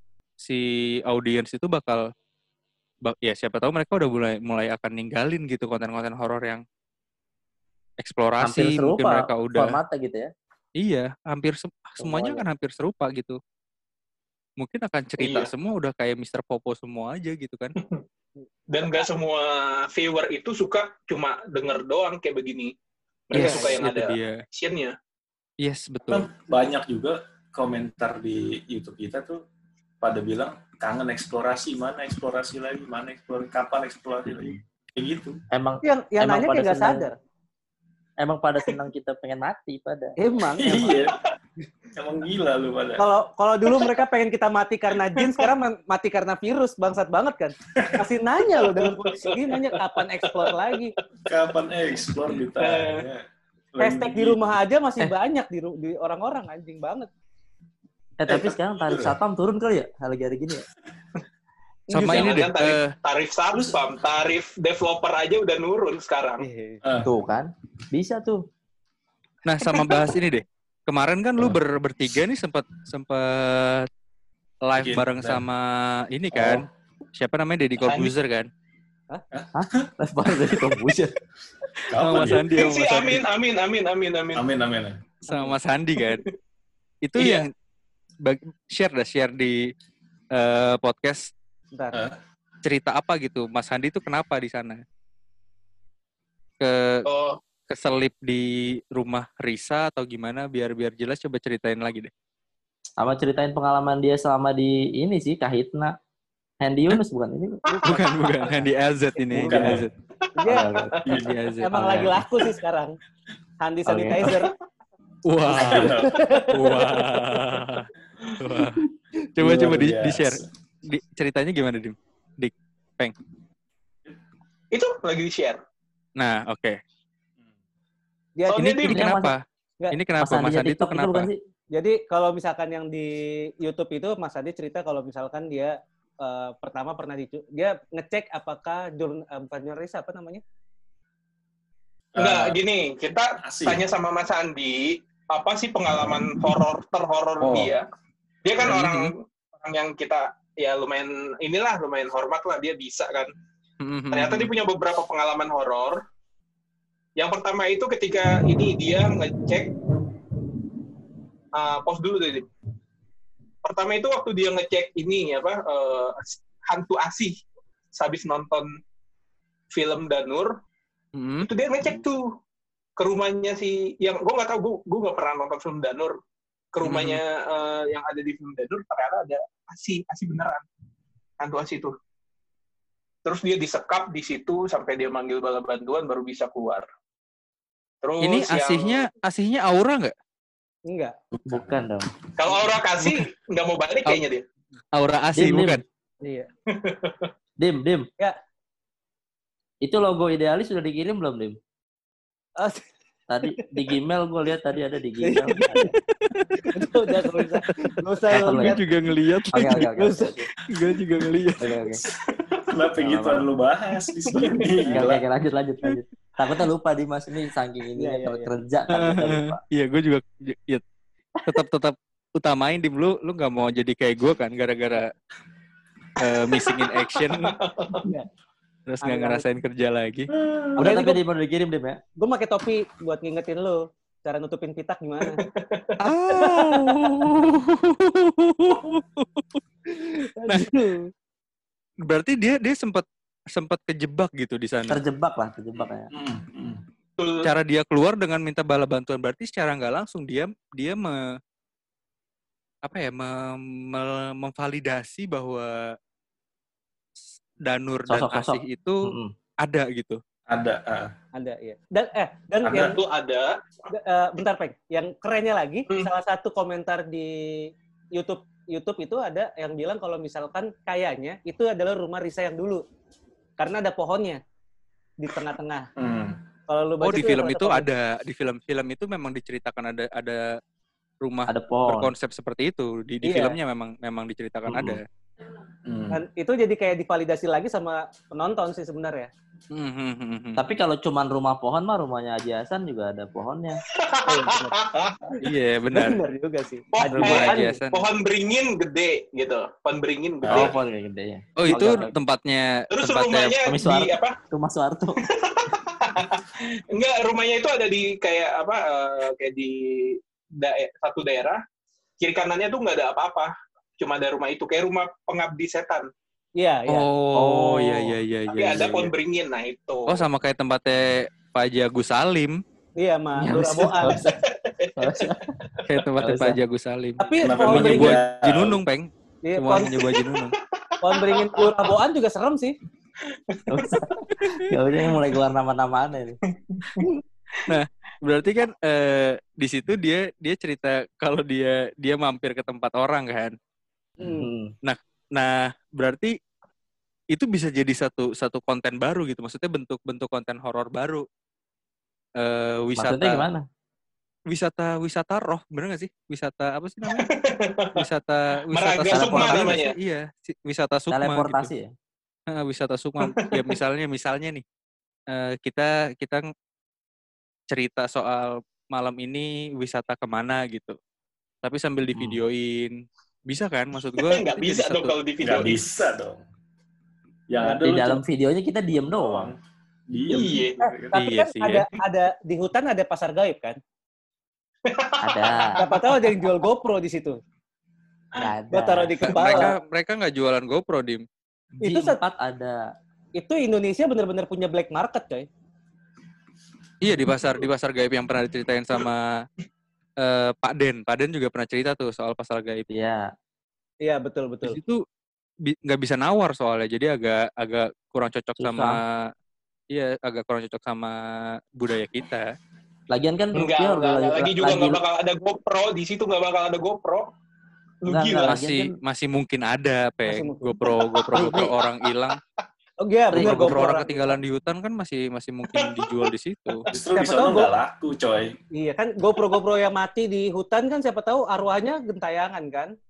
si audiens itu bakal bak- ya siapa tahu mereka udah mulai mulai akan ninggalin gitu konten-konten horor yang eksplorasi mungkin serupa mereka udah formatnya gitu ya. Iya, hampir sem- semuanya Semuanya. kan hampir serupa gitu. Mungkin akan cerita Iya. semua udah kayak Mr. Popo semua aja gitu kan. Dan gak semua viewer itu suka cuma denger doang kayak begini. Iya, Mereka suka yang itu ada dia. actionnya. Yes, betul. Banyak juga komentar di YouTube kita tuh pada bilang kangen eksplorasi, mana eksplorasi lagi, mana eksplorasi, kapan eksplorasi lagi. Hmm. Kayak gitu. Emang Yang yang Emang Iya, nanya pada kayak nggak senang. sadar. emang pada senang kita pengen mati pada. Emang. emang. Iya. Emang gila lu pada. Kalau kalau dulu mereka pengen kita mati karena jin, sekarang men- mati karena virus, bangsat banget kan? Masih nanya loh dengan posisi gini, nanya kapan explore lagi. Kapan Eh. eksplor Ya. ditanya. Hashtag di rumah aja masih banyak di, ru- di orang-orang anjing banget. Eh tapi sekarang tarif satpam turun kali ya hari-hari gini ya. Sama ini deh. eh, Jangan-jangan tarik- Tarif Samsung, tarif developer aja udah nurun sekarang. eh, Tuh kan. Bisa tuh. nah, sama bahas ini deh. Kemarin kan lu ber- bertiga nih sempat sempat live Bikin bareng band. sama ini kan. Oh. Siapa namanya Deddy Apaan Corbuzier kan? Live bar dari Kombuser. Sama Kapan Mas ya? Andi, sama Ah. Si Mas Andi. Iya amin, amin, amin, amin, amin. Amin, amin. sama Mas Andi kan. Itu yang Iya. bag- share dah share di eh, podcast Bentar. cerita apa gitu. Mas Andi itu kenapa di sana? Ke Oh, keselip di rumah Risa atau gimana biar biar jelas coba ceritain lagi deh. Sama ceritain pengalaman dia selama di ini sih Kahitna. Hendy Yunus bukan ini. Bukan bukan Andi Azad ini, Andi Bukan. Azad. Iya, Andi Azad. emang Oke. lagi laku sih sekarang. Handi Oke. sanitizer. Wah, wah. Wah. Coba coba di, Luar di share. biasa. Di, ceritanya gimana, Dim? itu lagi di share. Nah, oke. Dia- Oh, Ini, Dim. ini Ini kenapa? Mas- Ini kenapa Mas Andi itu TikTok itu kenapa? bukan sih? Jadi kalau misalkan yang di YouTube itu Mas Andi cerita kalau misalkan dia eh, pertama pernah dicu- dia ngecek apakah jurn, eh, bukan jurnalis apa namanya? Enggak, Eh, gini, kita asik. tanya sama Mas Andi, apa sih pengalaman horor terhoror Oh. dia? Dia kan Mhm. orang orang yang kita ya lumayan inilah lumayan hormat lah dia bisa kan. Mhm. Ternyata dia punya beberapa pengalaman horor. Yang pertama itu ketika ini dia ngecek Ah, pause dulu tadi. Pertama itu waktu dia ngecek ini apa eh, hantu asih habis nonton film Danur Mhm. itu dia ngecek tuh ke rumahnya si yang gue nggak tahu gue gue nggak pernah nonton film Danur ke rumahnya eh, yang ada di film Danur ternyata ada asi asi beneran hantu asi tuh terus dia disekap di situ sampai dia manggil bala bantuan baru bisa keluar Oh, terus Ini yang- asihnya asihnya aura nggak? Enggak. Bukan dong. kalau Aura kasih nggak mau balik kayaknya dia Aura asih Dim, Dim. bukan? Iya. Dim, Dim. Ya. Itu logo idealis sudah dikirim belum, Dim? Tadi di Gmail gue lihat tadi ada di Gmail. Aduh, udah gak usah. Gak usah Nonton lagi. lu Gue lihat. juga ngeliat Oke, lagi. oke, oke. Terus- Gue juga ngeliat. Oke, oke. Kenapa gitu lu bahas di sini? Oke, Gila. oke, lanjut, lanjut, lanjut. Takutnya lupa Dimas ini saking ini ya, Iya, iya, iya. kerja takutnya lupa. Iya, gue juga ya, tetap tetap utamain di lu lu nggak mau jadi kayak gue kan gara-gara eh, missing in action terus nggak ngerasain kerja lagi. Udah Udah tapi gue, Dim udah dikirim Dim ya. gue pakai topi buat ngingetin lu cara nutupin pitak gimana. Au. Nah. Aduh. Berarti dia dia sempat sempat kejebak gitu di sana. Terjebak lah, terjebak ya. Hmm, hmm. Betul. Cara dia keluar dengan minta bala bantuan berarti secara nggak langsung dia dia me, apa ya mem- mel- memvalidasi bahwa Danur dan Sosok-sosok. Asih itu Mm-mm. ada gitu. Ada. ah. Ada ya. Dan eh dan Ada. yang itu ada Eh, bentar Peng, yang kerennya lagi Hmm. salah satu komentar di YouTube YouTube itu ada yang bilang kalau misalkan kayaknya itu adalah rumah Risa yang dulu karena ada pohonnya di tengah-tengah. Hmm. Kalau lu Oh baca di tuh film salah itu satu ada di film-film itu memang diceritakan ada ada rumah Ada pohon. Oh. berkonsep seperti itu di, di Iya. filmnya memang memang diceritakan Mm-mm. ada. Hmm. Dan itu jadi kayak divalidasi lagi sama penonton sih sebenarnya. Hmm, hmm, hmm, hmm. Tapi kalau cuman rumah pohon mah rumahnya Haji Hasan juga ada pohonnya. Oh, iya. Iya benar. Benar juga sih. Pohon, Ada Rumah bahan. Haji Hasan. pohon beringin gede gitu pohon beringin gede Oh, pohon gede ya. Oh itu Agak- tempatnya terus tempatnya rumahnya Tommy di Soeharto. apa Rumah Soeharto. enggak rumahnya itu ada di kayak apa eh, kayak di dae- satu daerah kiri kanannya tuh nggak ada apa-apa cuma ada rumah itu kayak rumah pengabdi setan Iya, iya. Oh, iya iya iya tapi iya. ada iya, iya. pohon beringin nah itu Oh sama kayak tempatnya Pak Haji Agus Salim, Iya, mah. Nggak usah, Duraboan. nggak usah. Nggak usah. kayak tempatnya Nggak Pak usah. Haji Agus Salim. Tapi Kenapa pohon emang beringin, juga? Haji Nunung, Peng. iya, Semua pohon, menyebut Haji Nunung. pohon beringin Duraboan juga serem sih. Nggak usah. Ya udah ini mulai keluar nama-nama aneh nih. Berarti kan eh, di situ dia dia cerita kalau dia dia mampir ke tempat orang kan. Hmm. Nah, berarti itu bisa jadi satu satu konten baru gitu. Maksudnya bentuk-bentuk konten horor baru. Eh wisata Maksudnya gimana? wisata wisata roh bener gak sih wisata apa sih namanya wisata wisata Meraga Sukma bener nggak namanya. sih? iya si- wisata sukma Teleportasi ya? gitu. Heeh, wisata sukma ya misalnya misalnya nih eh, kita kita ng- cerita soal malam ini wisata kemana gitu tapi sambil Hmm. divideoin bisa kan maksud gua itu jadi nggak bisa dong satu- kalau di Nggak video bisa dong. Yang ada Di lu dalam Nah, tuh videonya kita diem doang. Diem. Iya. Tapi Iya kan sih, ada ada di hutan ada pasar gaib kan. Ada. Siapa tahu ada yang jual GoPro di situ. Nggak ada. Gua taruh di kepala. Nah, mereka mereka nggak jualan GoPro dim Itu Itu saat- sempat ada. Itu Indonesia benar-benar punya black market, coy. Iya di pasar di pasar gaib yang pernah diceritain sama eh, Pak Den. Pak Den juga pernah cerita tuh soal pasar gaib. Iya. Iya, betul Di betul. situ bi- nggak bisa nawar soalnya, jadi agak agak kurang cocok Susah. sama iya agak kurang cocok sama budaya kita. Lagian kan Enggak, dia enggak, enggak. lagi juga nggak lagi- bakal ada GoPro di situ nggak bakal ada GoPro. Lu Enggak, gila. enggak. Masih kan- masih mungkin ada peng Masih mungkin. GoPro GoPro GoPro orang hilang, Oh iya, Tapi benar GoPro, GoPro. orang ketinggalan di hutan kan masih masih mungkin dijual di situ. Justru Siapa di sana tahu nggak gua- laku, coy. Iya kan GoPro-GoPro yang mati di hutan kan siapa tahu arwahnya gentayangan kan.